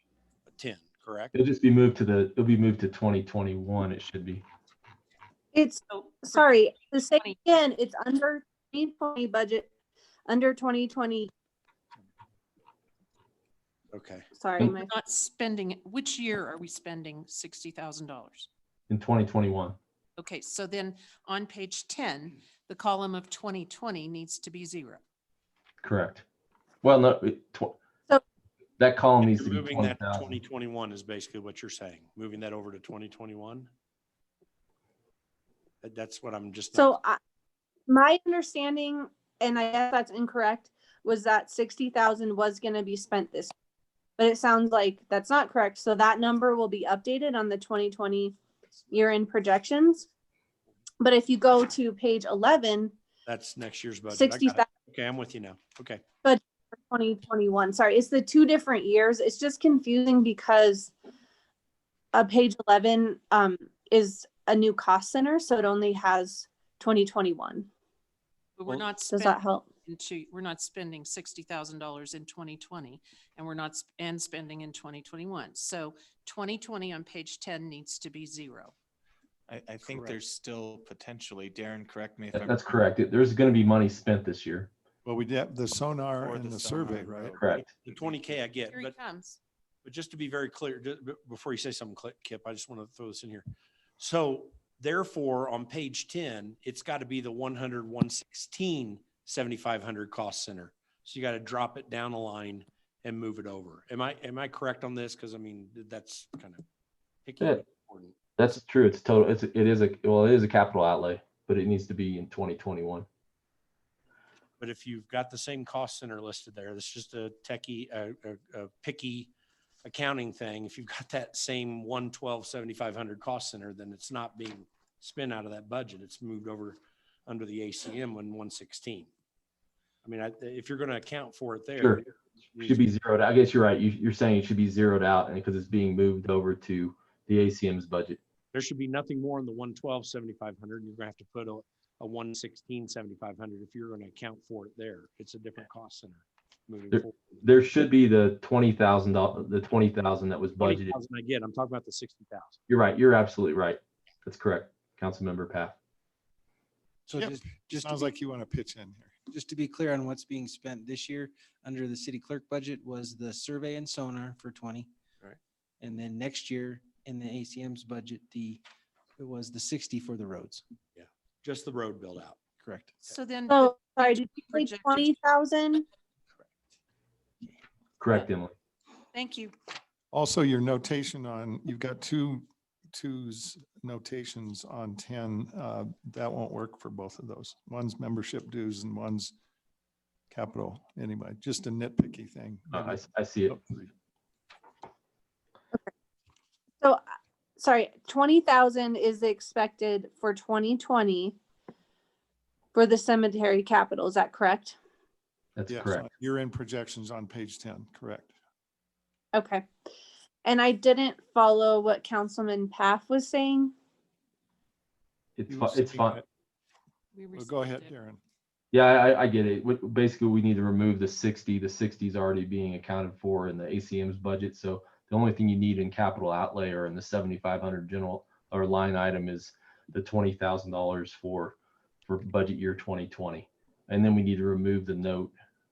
ten, correct? It'll just be moved to the, it'll be moved to twenty twenty-one, it should be. It's, So, for sorry, the same 20. again, it's under twenty twenty budget, under twenty twenty, Okay, sorry, my, Not spending, it. which year are we spending sixty thousand dollars? In twenty twenty-one, Okay, so then on page ten, the column of twenty twenty needs to be zero. correct. Well, no, it- tw- So- that column needs to be moving twenty that to twenty thousand. twenty-one is basically what you're saying, moving that over to twenty twenty-one? That's what I'm just. not- so I, my understanding, and I guess that's incorrect, was that sixty thousand was gonna be spent this. But it sounds like that's not correct, so that number will be updated on the twenty twenty year-end projections. But if you go to page eleven, That's next year's budget. I sixty got it. thousand Okay, I'm with you now. Okay. twenty twenty-one, sorry, it's the two different years, it's just confusing because uh, page eleven, um, is a new cost center, so it only has twenty twenty-one. But we're Well, not Does that spending, help? into- we're not spending sixty thousand dollars in twenty twenty and we're not, sp- and spending in twenty twenty-one. So twenty twenty on page ten needs to be zero. I, I think Correct. there's still potentially, Darren, correct me if That- I'm. That's correct. It- There's gonna be money spent this year, Well, we did the sonar Or the and the survey, sonar right? road. correct? The twenty K I get, Here he but, comes. but just to be very clear, ju- b- before you say something, Cli- Kip, I just want to throw this in here. So therefore, on page ten, it's got to be the 100, 116, 7500 cost center. So you got to drop it down a line and move it over. Am I, am I correct on this? Because I mean, th- that's kind of picky. Yeah. but important. That's true. It's total, it's, it is a, well, it is a capital outlay, but it needs to be in twenty twenty-one. But if you've got the same cost center listed there, that's just a techie, a, a, a picky accounting thing. If you've got that same one twelve seventy-five hundred cost center, then it's not being spent out of that budget. It's moved over under the ACM one one sixteen. I mean, I, if you're gonna account for it Sure. there. it needs Should to be zeroed. I guess you're right. You, you're saying it should be zeroed out and because it's being moved over to the ACM's budget. There should be nothing more in the one twelve seventy-five hundred. You're gonna have to put a, a one sixteen seventy-five hundred if you're gonna account for it there. It's a different cost center moving forward. There should be the twenty thousand dollars, the twenty thousand that was budgeted. 20,000 I get, I'm talking about the sixty thousand. You're right. You're absolutely right. That's correct. Councilmember Path. So Yep. just, just, to Sounds be- like you want to pitch in here. just to be clear on what's being spent this year, under the city clerk budget was the survey and sonar for twenty. Right. And then next year in the ACM's budget, the, it was the sixty for the roads, just the road build out. correct? So then. So, sorry, did you say Projected. twenty thousand? Correct, Emily. Thank you. Also, your notation on, you've got two, twos notations on ten, uh, that won't work for both of those. One's membership dues and one's capital. Anyway, just a nitpicky thing. Uh, I, s- I see it. So, uh, sorry, twenty thousand is expected for twenty twenty for the cemetery capital, is that correct? That's Yes, correct. You're in projections on page ten, correct. Okay. And I didn't follow what Councilman Paff was saying. It's You fine. were It's saying fine. that- We well, Go ahead, received it. Darren. Yeah, I, I- I get it. What- Basically, we need to remove the sixty. The sixty is already being accounted for in the ACM's budget. So the only thing you need in capital outlay or in the seventy-five hundred general or line item is the twenty thousand dollars for, for budget year twenty twenty. And then we need to remove the note